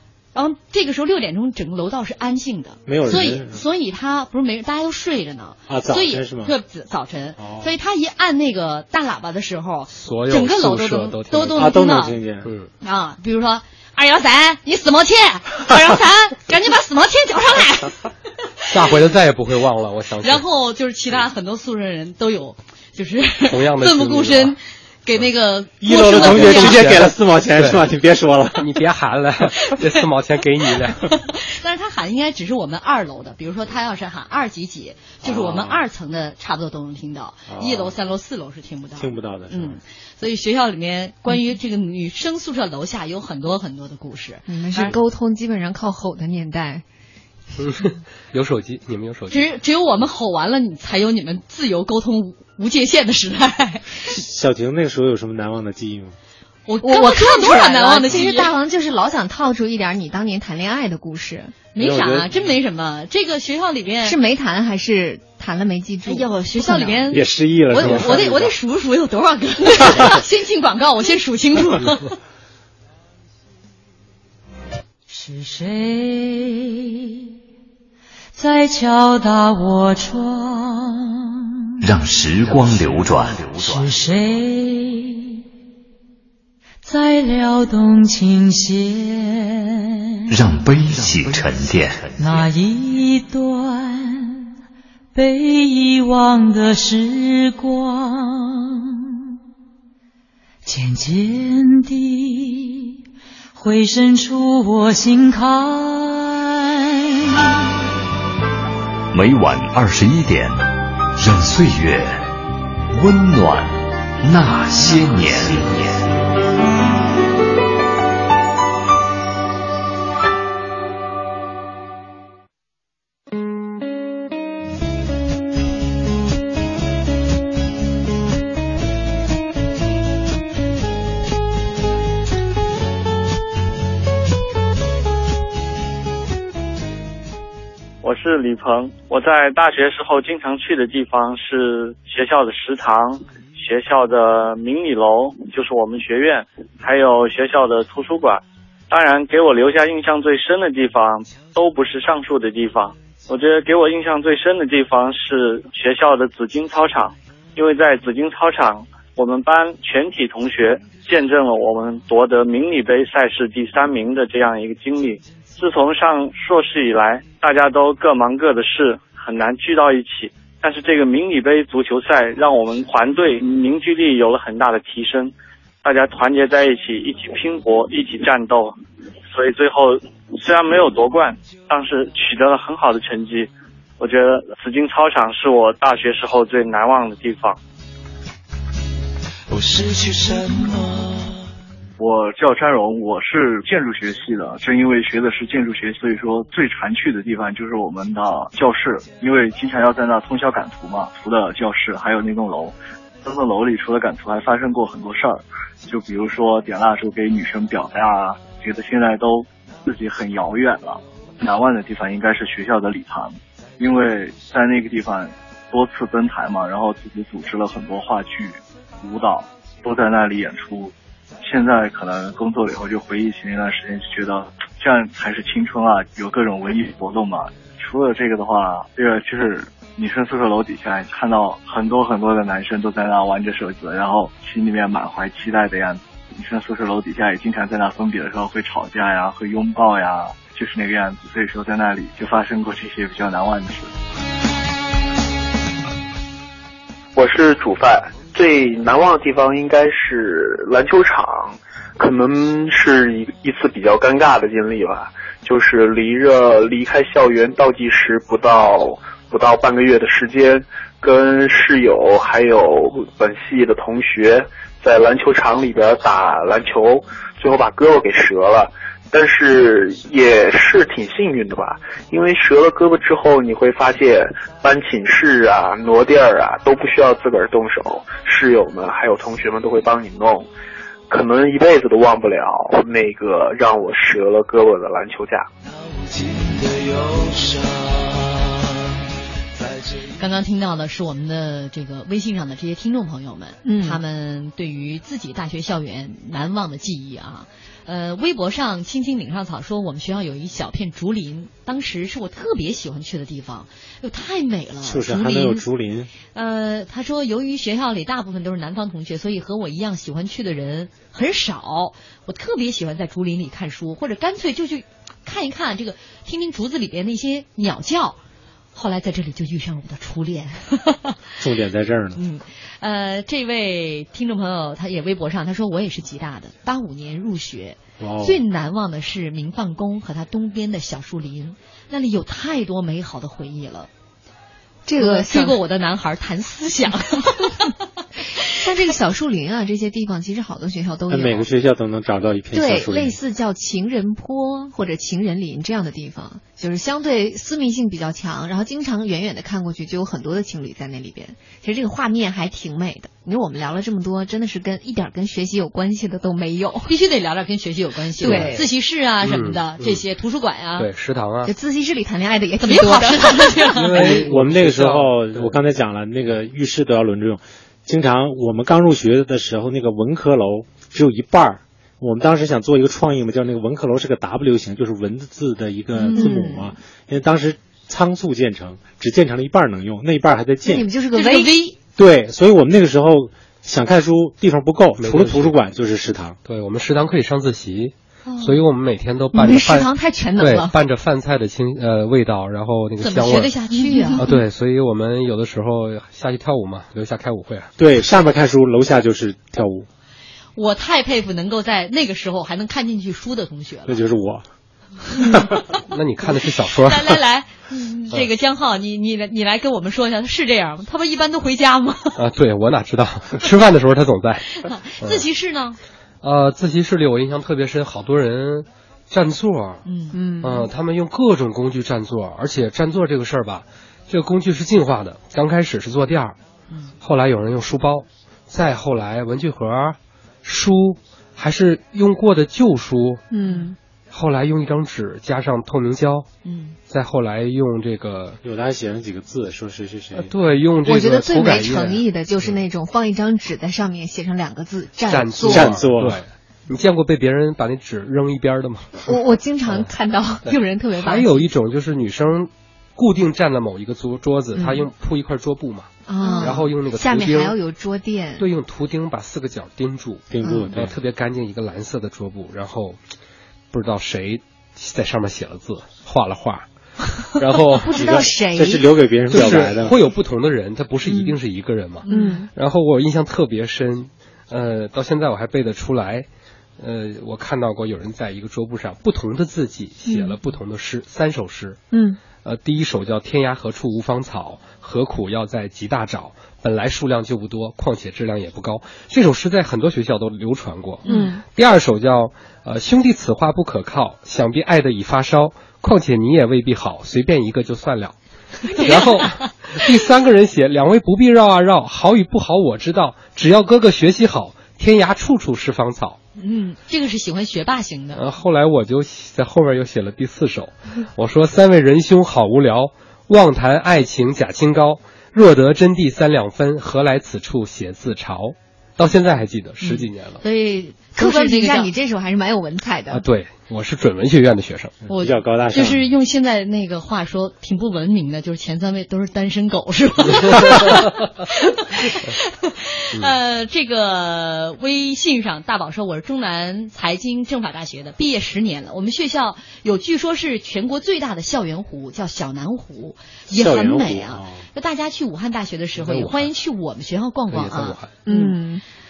然后这个时候六点钟整个楼道是安静的，没有人所以嗯所以她不是没人，大家都睡着呢，啊早所以晨是吗对早早晨，哦所以她一按那个大喇叭的时候，所有整个楼宿舍能都听都得见啊，能都听能到。听见。嗯，啊，比如说二幺三，你死毛钱，二幺三，赶紧把死毛钱交上 来。下回就再也不会忘了，我相信。然后就是其他很多宿舍人都有，就是同样的奋不经历顾身吧，给那个啊 一陌楼生的同姑学娘直接给了四毛钱对是吧？你别说了， 嗯你别喊了，这四毛钱给你的。 但是他喊应该只是我们二楼的，比如说他要是喊二几几，就是我们哦二层的差不多都能听到，哦一楼、三楼、四楼是听不到。听不到的是吧嗯，所以学校里面关于这个女生宿舍楼下有很多很多的故事。你们是沟通基本上靠吼的年代，嗯有手机，你们有手机？只只有我们吼完了，你才有你们自由沟通无无界限的时代。小婷那时候有什么难忘的记忆吗？我我我我看看出多少来难忘的了其记实忆，大王就是老想套出一点你当年谈恋爱的故事，没我觉啥，得真没什么。这个学校里边是没谈还是谈了没记住？嗯哎呦，学校里边也失忆了我是吧我得我得数数有多少个，先进广告，我先数清楚。是谁在敲打我窗？让时光流转，是谁在撩动琴弦？让悲喜沉淀。那一段被遗忘的时光，渐渐地回渗出我心坎。每晚二十一点，让岁月温暖那些年。我是李鹏，我在大学时候经常去的地方是学校的食堂、学校的迷你楼，就是我们学院，还有学校的图书馆。当然，给我留下印象最深的地方都不是上述的地方。我觉得给我印象最深的地方是学校的紫金操场，因为在紫金操场，我们班全体同学见证了我们夺得迷你杯赛事第三名的这样一个经历。自从上硕士以来，大家都各忙各的事，很难聚到一起。但是这个迷你杯足球赛让我们团队凝聚力有了很大的提升，大家团结在一起，一起拼搏，一起战斗。所以最后虽然没有夺冠，但是取得了很好的成绩。我觉得紫金操场是我大学时候最难忘的地方。我失去什么？我叫詹荣，我是建筑学系的。正因为学的是建筑学，所以说最常去的地方就是我们的教室，因为经常要在那通宵赶图嘛，除了教室，还有那栋楼。那栋楼里除了赶图，还发生过很多事儿，就比如说点蜡烛给女生表白啊，觉得现在都自己很遥远了。难忘的地方应该是学校的礼堂，因为在那个地方多次登台嘛，然后自己组织了很多话剧、舞蹈，都在那里演出。现在可能工作了以后，就回忆起那段时间，就觉得这样才是青春啊！有各种文艺活动嘛。除了这个的话，这个就是女生宿舍楼底下看到很多很多的男生都在那玩着手机，然后心里面满怀期待的样子。女生宿舍楼底下也经常在那分别的时候会吵架呀，会拥抱呀，就是那个样子。所以说在那里就发生过这些比较难忘的事。我是主办，最难忘的地方应该是篮球场，可能是一一次比较尴尬的经历吧，就是离着离开校园倒计时不到不到半个月的时间，跟室友还有本系的同学在篮球场里边打篮球，最后把胳膊给折了。但是也是挺幸运的吧，因为折了胳膊之后，你会发现搬寝室啊、挪地儿啊都不需要自个儿动手，室友们还有同学们都会帮你弄，可能一辈子都忘不了那个让我折了胳膊的篮球架。刚刚听到的是我们的这个微信上的这些听众朋友们，嗯他们对于自己大学校园难忘的记忆啊。呃，微博上青青岭上草说，我们学校有一小片竹林，当时是我特别喜欢去的地方，哟，太美了，是不是竹还能有林。竹林？呃，他说，由于学校里大部分都是南方同学，所以和我一样喜欢去的人很少。我特别喜欢在竹林里看书，或者干脆就去看一看这个，听听竹子里边的一些鸟叫。后来在这里就遇上了我的初恋。重点在这儿呢。嗯， 呃，这位听众朋友他也微博上他说我也是吉大的，八五年入学，哇哦，最难忘的是明放宫和它东边的小树林，那里有太多美好的回忆了。这个追想 过我的男孩谈思想，像这个小树林啊，这些地方其实好多学校都有。哎每个学校都能找到一片小对树，林类。似叫情人坡或者情人林这样的地方，就是相对私密性比较强，然后经常远远的看过去就有很多的情侣在那里边。其实这个画面还挺美的。你说我们聊了这么多，真的是跟一点儿跟学习有关系的都没有。必须得聊聊跟学习有关系的，对自习室啊什么的，嗯嗯这些图书馆啊，对，食堂啊就，自习室里谈恋爱的也怎挺么又 多跑的。食堂去了？因哎为我们那个时候学校，我刚才讲了，那个浴室都要轮着用。经常我们刚入学的时候，那个文科楼只有一半儿。嗯我们当时想做一个创意嘛，叫那个文科楼是个 W 型，就是文字的一个字母嘛。因为当时仓促建成，只建成了一半儿能用，那一半儿还那在你建们。就是个 啊这是个 V， V，对，所以我们那个时候想看书地方不够，没除了关系图书馆就是食堂。对我们食堂可以上自习，所以我们每天都伴你着们饭食堂太全能对了，伴着饭菜的清呃味道，然后那个怎么香味学得儿下去呀、啊，对，所以我们有的时候下去跳舞嘛，楼下开舞会啊，对，上面看书，楼下就是跳舞，我太佩服能够在那个时候还能看进去书的同学那 了。就是我。那你看的是小说，来 来来，嗯这个江浩，你你来你来跟我们说一下，是这样吗？他不一般都回家吗？ 啊，对我哪知道？吃饭的时候他总在。嗯自习室呢？呃，自习室里我印象特别深，好多人占座，嗯，嗯，嗯、他们用各种工具占座，而且占座这个事儿吧，这个工具是进化的，刚开始是坐垫儿，嗯后来有人用书包，再后来文具盒、书，还是用过的旧书，嗯，后来用一张纸加上透明胶，嗯，再后来用这个。有的还写上几个字，说谁谁谁。呃对，用这个嗯我觉得最涂改没液诚意的就是那种放一张纸在上面写上两个字“占座”。占座对，你见过被别人把那纸扔一边儿的吗？我我经常看到有人特别嗯还有一种就是女生固定占了某一个桌嗯桌子，她用铺一块桌布嘛，啊，然后用那个下图面钉还要有桌垫，对，用图钉把四个角钉住，盯住，然后嗯对，特别干净一个蓝色的桌布，然后不知道谁在上面写了字，画 了画，然后不知道谁哦这是留给别人 就表白的是。会有不同的嗯人，他不是一定是一个人嘛。嗯，然后我印象特别深，呃，到现在我还背得出来。呃，我看到过有人在一个桌布上，不同的字迹写了不同的诗，三首诗。嗯，呃，第一首叫“天涯何处无芳草，何苦要在极大找”，本来数量就不多，况且质量也不高。这首诗在很多学校都流传过。嗯，第二首叫“呃兄弟此话不可靠，想必爱得已发烧，况且你也未必好，随便一个就算了”。然后第三个人写：“两位不必绕啊绕，好与不好我知道，只要哥哥学习好，天涯处处是芳草。”嗯，这个是喜欢学霸型的。嗯呃，后来我就在后面又写了第四首，我说三位仁兄好无聊，妄谈爱情假清高，若得真谛三两分，何来此处写字潮？到现在还记得，十几年了、所以客观那评个价，叫你这时候还是蛮有文采嗯的啊！。对，我是准文学院的学生，我比较高大上就是用现在那个话说，挺不文明的，就是前三位都是单身狗，是 吧？呃，这嗯个微信上，大宝说我是中南财经政法大学的，毕业十年了。我们学校有据说是全国最大的校园湖，叫小南湖，也校很园湖美啊哦。那、大家去武汉大学的时候，也在也武汉欢迎去我们学校逛逛也在武啊。汉。嗯，